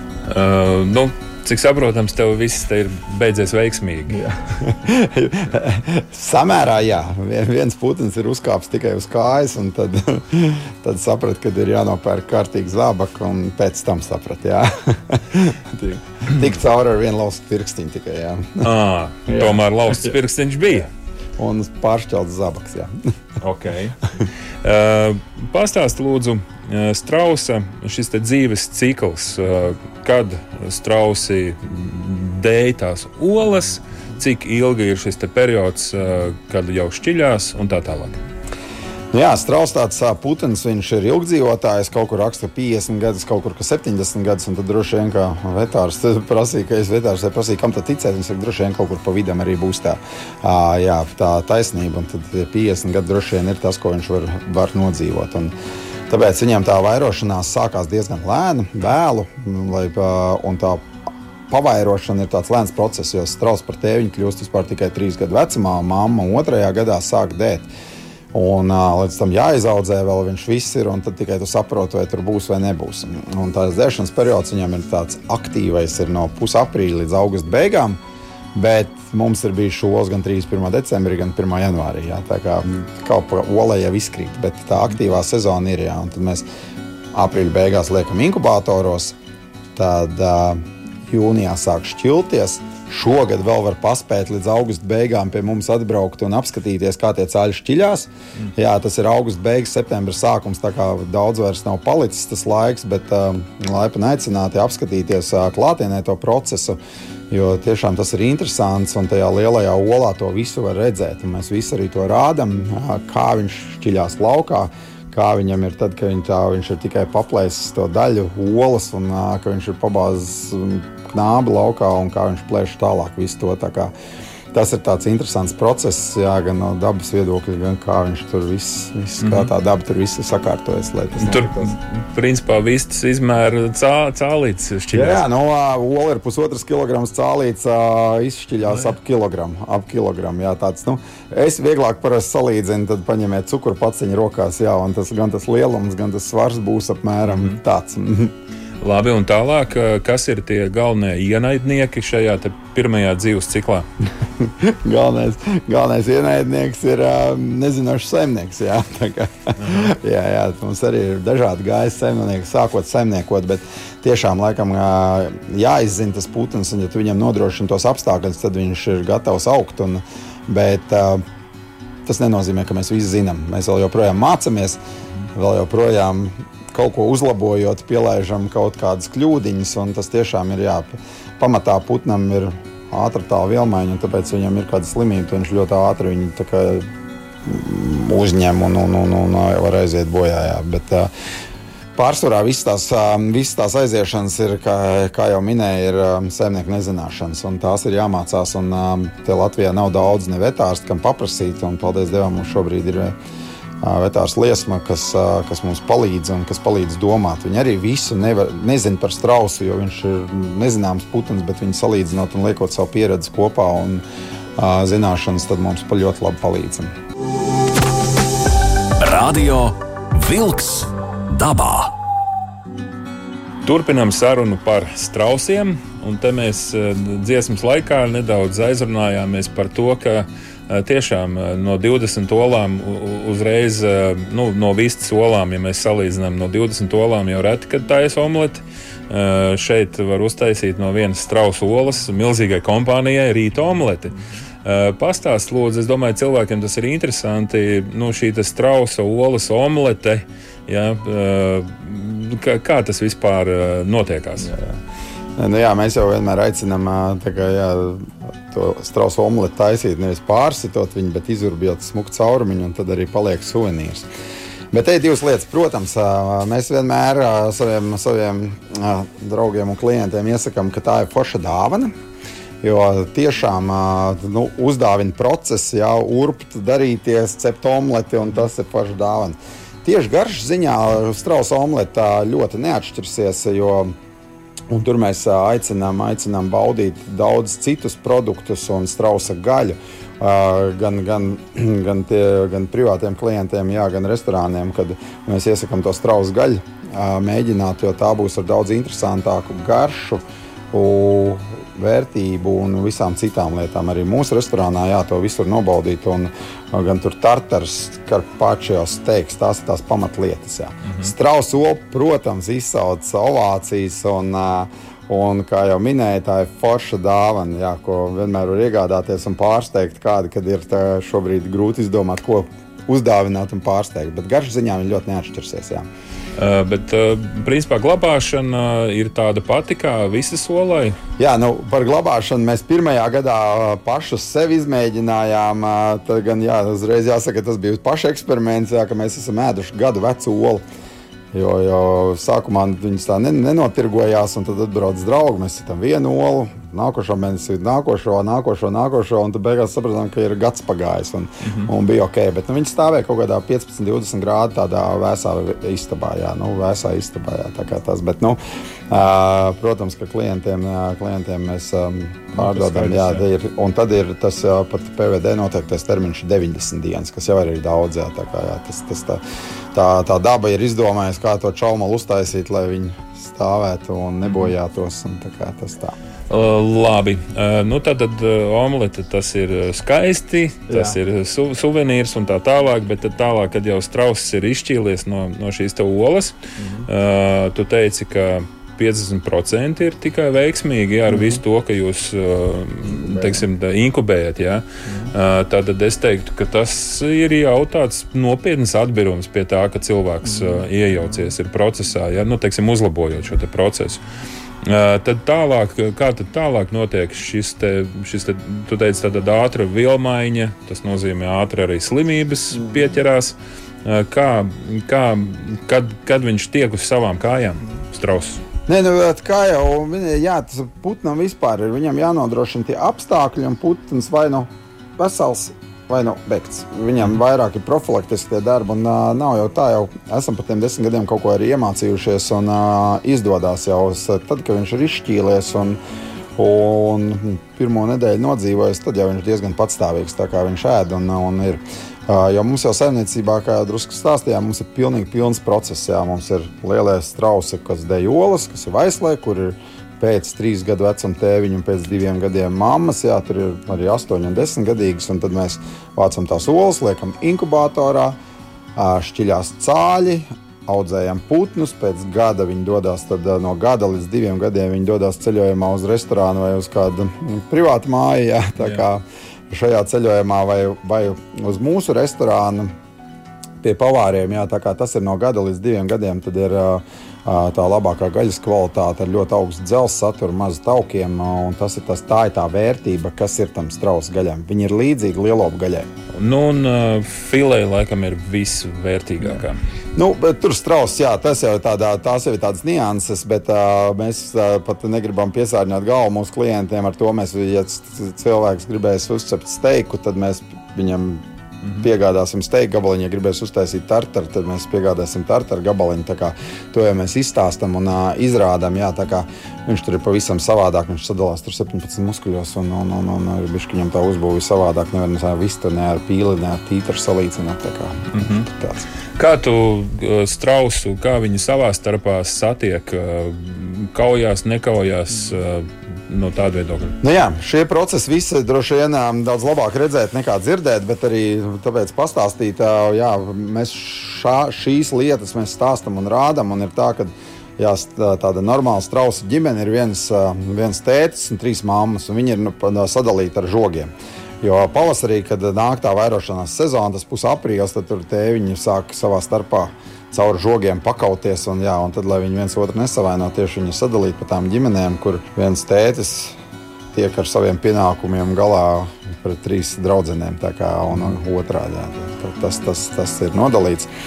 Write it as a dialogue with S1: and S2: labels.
S1: Uh, nu, Cik saprotams, tev viss te ir beidzies veiksmīgi.
S2: Samērā, jā. Viens putns ir uzkāpis tikai uz kājas, un tad, tad sapratu, ka ir jānopērk kārtīgi zābaka, un pēc tam sapratu, jā. Tik cauri ar vienu laustu pirkstiņu tikai, jā.
S1: À, tomēr lausts pirkstiņš bija.
S2: Un pāršķelts zābaks,
S1: okay. uh, Pastāst lūdzu, Strausa šis dzīves cikls, kad strausi dēļ tās olas, cik ilgi ir šis periods, kad jau šķiļās un tā tālāk.
S2: Jā, Strauss viņš ir ilgdzīvotājs, kaut kur raksta 50 gadus, kaut kur 70 gadus. Tad droši vien, kā vetārs prasīja, ka es vetārs prasīju, kam tad ticēt, viņš saka, droši vien kaut kur pa vidam arī būs tā, jā, tā taisnība. Un tad 50 gadi droši vien ir tas, ko viņš var, var nodzīvot. Un, Tāpēc viņiem tā vairošanās sākās diezgan lēni, vēlu. Lai, un tā pavairošana ir tāds lēns process, jo strauss par tēviņu kļūst tikai trīs gadu vecumā, mamma otrajā gadā sāk dēt. Un uh, līdz tam jāizaudzē, vēl viņš viss ir, un tad tikai tu saproti, vai tur būs vai nebūs. Un tās dzēršanas periods viņam ir tāds aktīvais, ir no pusaprīļa līdz augusta beigām. Bet mums ir bijis šos gan 31. decembrī, gan 1. janvārī. Jā, tā kā kaut kā olē jau izkrīt, bet tā aktīvā sezona ir. Jā, tad mēs aprīļa beigās liekam inkubatoros, tad uh, jūnijā sāk šķilties. Šogad vēl var paspēt līdz augusta beigām pie mums atbraukt un apskatīties, kā tie ceļi šķiļās. Mm. Jā, tas ir augusta beigas, septembris sākums. Tā kā daudz vairs nav palicis tas laiks, bet uh, laipni aicināti apskatīties uh, klātienē to procesu. Jo tiešām tas ir interesants, un tajā lielajā olā to visu var redzēt. Mēs visi arī to rādām, kā viņš šķiļās laukā. Kā viņam ir tad, kad viņš, tā, viņš ir tikai paplēsis to daļu olas, un ka viņš ir pabāzis knābi laukā, un kā viņš plēš tālāk visu to. Tas ir tāds interesants process, jā, gan no dabas viedokļa, gan kā viņš tur viss, viss mm -hmm. kā mhm. tā daba tur viss ir sakārtojas.
S1: Tur, principā, viss izmēra cā, cālītes šķiļās.
S2: Jā, jā no ola ir pusotras kilograms cālītes, izšķiļās no, ap kilogramu. Ap kilogramu jā, tāds, nu, es vieglāk parasti salīdzinu, tad paņemiet cukuru paciņu rokās, jā, un tas gan tas lielums, gan tas svars būs apmēram mm -hmm. tāds.
S1: Labi, un tālāk, kas ir tie galvenie ienaidnieki šajā pirmajā dzīves ciklā?
S2: galvenais, galvenais ienaidnieks ir nezinošs saimnieks. Jā, kā, jā, jā, mums arī ir dažādi gājēji saimnieki, sākot saimniekot, bet tiešām laikam jāizzina tas putns, un ja tu viņam nodrošini tos apstākļus, tad viņš ir gatavs augt. Un, bet, tas nenozīmē, ka mēs visi zinām. Mēs vēl joprojām mācāmies, vēl joprojām kaut ko uzlabojot, pielaižam kaut kādas kļūdiņas, un tas tiešām ir jā, pamatā putnam ir ātrā tā vielmaiņa, un tāpēc viņam ir kāda slimība, viņš ļoti ātri viņu kā, uzņem un, un, un, un var aiziet bojā. Jā. Bet, Pārsvarā visas tās, visas tās aiziešanas ir, kā, kā jau minēju, ir saimnieku nezināšanas. Tās ir jāmācās. Un, te Latvijā nav daudz ne vetārstu, kam paprasīt. Un, paldies Dievam, mums šobrīd ir vetārs liesma, kas, kas mums palīdz un kas palīdz domāt. Viņi arī visu nevar, nezina par strausu, jo viņš ir nezināms putns, bet viņi salīdzinot un liekot savu pieredzi kopā un uh, zināšanas, tad mums pa ļoti labi palīdz.
S3: Radio Vilks dabā.
S1: Turpinām sarunu par strausiem, un te mēs dziesmas laikā nedaudz aizrunājāmies par to, ka Eh, tiešām eh, no 20 olām uzreiz, eh, nu, no vistas olām, ja mēs salīdzinām no 20 olām, jau reti, kad taisa omleti. Šeit var uztaisīt no vienas strausa olas milzīgai kompānijai rīta omleti. Pastāstiet, lūdzu, es domāju, cilvēkiem tas ir interesanti. Nu, šī strausa olas omlete, ja, kā, kā tas vispār notiekās?
S2: Jā, jā. Nu, jā, mēs jau vienmēr aicinām kā, jā, to strausu omleti taisīt, nevis pārsitot viņu, bet izurbjot smuku caurumiņu, un tad arī paliek suvenīrs. Bet te ir divas lietas. Protams, mēs vienmēr saviem, saviem draugiem un klientiem iesakām, ka tā ir forša dāvana. Jo tiešām nu, uzdāvina process, jau urbt, darīties, cept omleti, un tas ir forša dāvana. Tieši garšas ziņā strausa omlete ļoti neatšķirsies, jo Un tur mēs aicinām, aicinām baudīt daudz citus produktus un strausa gaļu. gan, gan, gan, tie, gan privātiem klientiem, jā, gan restorāniem, kad mēs iesakām to strausu gaļu mēģināt, jo tā būs ar daudz interesantāku garšu. Vērtību un visām citām lietām. Arī mūsu restorānā jā, to visur nobaudīt. Un, gan tur tartars, karpačos teiks, tās ir tās pamatlietas. Mm -hmm. Strausu, protams, izsauc ovācijas un Un, kā jau minēju, tā ir forša dāvana, jā, ko vienmēr var iegādāties un pārsteigt kādu, kad ir šobrīd grūti izdomāt, ko uzdāvināt un pārsteigt. Bet garšas ziņā viņi ļoti neatšķirsies. Jā.
S1: Bet, principā, glabāšana ir tāda pati kā visas olai.
S2: Jā, nu, par glabāšanu mēs pirmajā gadā pašus sevi izmēģinājām. Tad gan jā, uzreiz jāsaka, tas bija paša eksperiments, jā, ka mēs esam ēduši gadu vecu olu. Jo, jo sākumā viņas tā nenotirgojās, un tad atbrauc draugi. Mēs tam vienu olu, nākošo mēnesi, nākošo, nākošo, nākošo, un tad beigās sapratām, ka ir gads pagājis un, mm -hmm. un bija ok. Bet nu, viņi stāvēja kaut kādā 15, 20 grādu tādā vēsā istabā, jā, nu, vēsā istabā. Jā, tas, bet, nu, uh, protams, ka klientiem, uh, klientiem mēs um, pārdodam, nu, jā, ir, un tad ir tas uh, pat PVD noteiktais termiņš 90 dienas, kas jau ir daudz. Jā, tā, kā, jā, tas, tas, tā, tā, tā daba ir izdomājusi, kā to čaumalu uztaisīt, lai viņi stāvētu un nebojātos. Un tā tas tā.
S1: Labi, nu tad, tad omelete tas ir skaisti, tas Jā. ir su, suvenīrs un tā tālāk, bet tālāk, kad jau strauss ir izšķīlies no, no šīs olas, mhm. uh, tu teici, ka 50% ir tikai veiksmīgi jā, ar mm -hmm. visu to, ka jūs teiksim, inkubējat. Jā. Mm -hmm. Tad es teiktu, ka tas ir jau tāds nopietns atbīrums pie tā, ka cilvēks mm -hmm. iejaucies procesā, jā, nu, teiksim, uzlabojot šo te procesu. Tad tālāk, kā tad tālāk notiek šis, te, šis te, tu teici, tāda ātra vilmaiņa, tas nozīmē ātri arī slimības mm. pieķerās. Kā, kā, kad, kad viņš tiek uz savām kājām, strauss?
S2: Nē, nu, kā jau minēju, tas putnam vispār ir. Viņam jānodrošina tie apstākļi, un putns vai nu vesels, vai nu beigts. Viņam vairāk ir profilaktiski tie darbi, un uh, nav jau tā, jau esam par tiem desmit gadiem kaut ko arī iemācījušies, un uh, izdodas jau tad, kad viņš ir izšķīlies. Un, Un pirmo nedēļu nodzīvojis, tad jau viņš diezgan patstāvīgs. Tā kā viņš ēd un, un ir. Jo mums jau saimniecībā, kā jau drusku stāstījām, mums ir pilnīgi pilns process. Jā. Mums ir lielais strausi, kas dejo olas, kas ir vaislē, kur ir pēc trīs gadu vecuma tēviņa un pēc diviem gadiem mammas. Jā, tur ir arī astoņi un desmit gadīgas. Tad mēs vācam tās olas, liekam inkubatorā, šķiļās cāļi. Audzējam putnus, pēc gada viņi dodas no gada līdz diviem gadiem. Viņi dodas ceļojumā uz restorānu vai uz kādu privātu māju. Jā, tā jā. kā šajā ceļojumā vai, vai uz mūsu restorānu pie pavāriem. Jā, tas ir no gada līdz diviem gadiem. Tad ir uh, tā labākā gaļas kvalitāte ar ļoti augstu dzelzceļa saturu, mazu taukiem. Tas ir tas, tā ir tā vērtība, kas ir tam strausa gaļam. Viņi ir līdzīgi lielopu gaļai.
S1: Nu, un uh, filē laikam ir visvērtīgākā.
S2: Nu, tur strauss, jā, tas jau ir tādā, tās jau ir tādas nianses, bet uh, mēs uh, pat negribam piesārņot galvu mūsu klientiem ar to. Mēs, ja cilvēks gribēs uzcept steiku, tad mēs viņam -hmm. Piegādāsim steigā gabaliņu, ja gribēs uztaisīt tartaru, tad mēs piegādāsim tartaru gabaliņu. To jau mēs izstāstām un uh, izrādām. Jā, viņš tur ir pavisam savādāk. Viņš sadalās tur 17 muskuļos, un, un, un, un, un viņam tā uzbūve savādāk. Nevar ne ar vistu, ne ar pīli, ne ar tītru salīdzināt. Kā, mm -hmm.
S1: tāds. Kā tu strausu, kā viņi savā starpā satiek, kaujās, nekaujās? Mm no tāda viedokļa?
S2: Nu jā, šie procesi visi droši vien daudz labāk redzēt nekā dzirdēt, bet arī tāpēc pastāstīt, jā, mēs šā, šīs lietas mēs stāstam un rādām. Un ir tā, ka jā, tāda normāla strausa ģimene ir viens, viens tētis un trīs mammas, un viņi ir nu, sadalīti ar žogiem. Jo pavasarī, kad nāk tā vairošanās sezona, tas pusaprīlis, tad tur tēviņi sāk savā starpā caur žogiem pakauties. Un, jā, un tad, lai viņi viens otru nesavaino, tieši viņi sadalīt pa tām ģimenēm, kur viens tētis tiek ar saviem pienākumiem galā pret trīs draudzenēm. Kā, un, un otrādi tas, tas, tas ir nodalīts.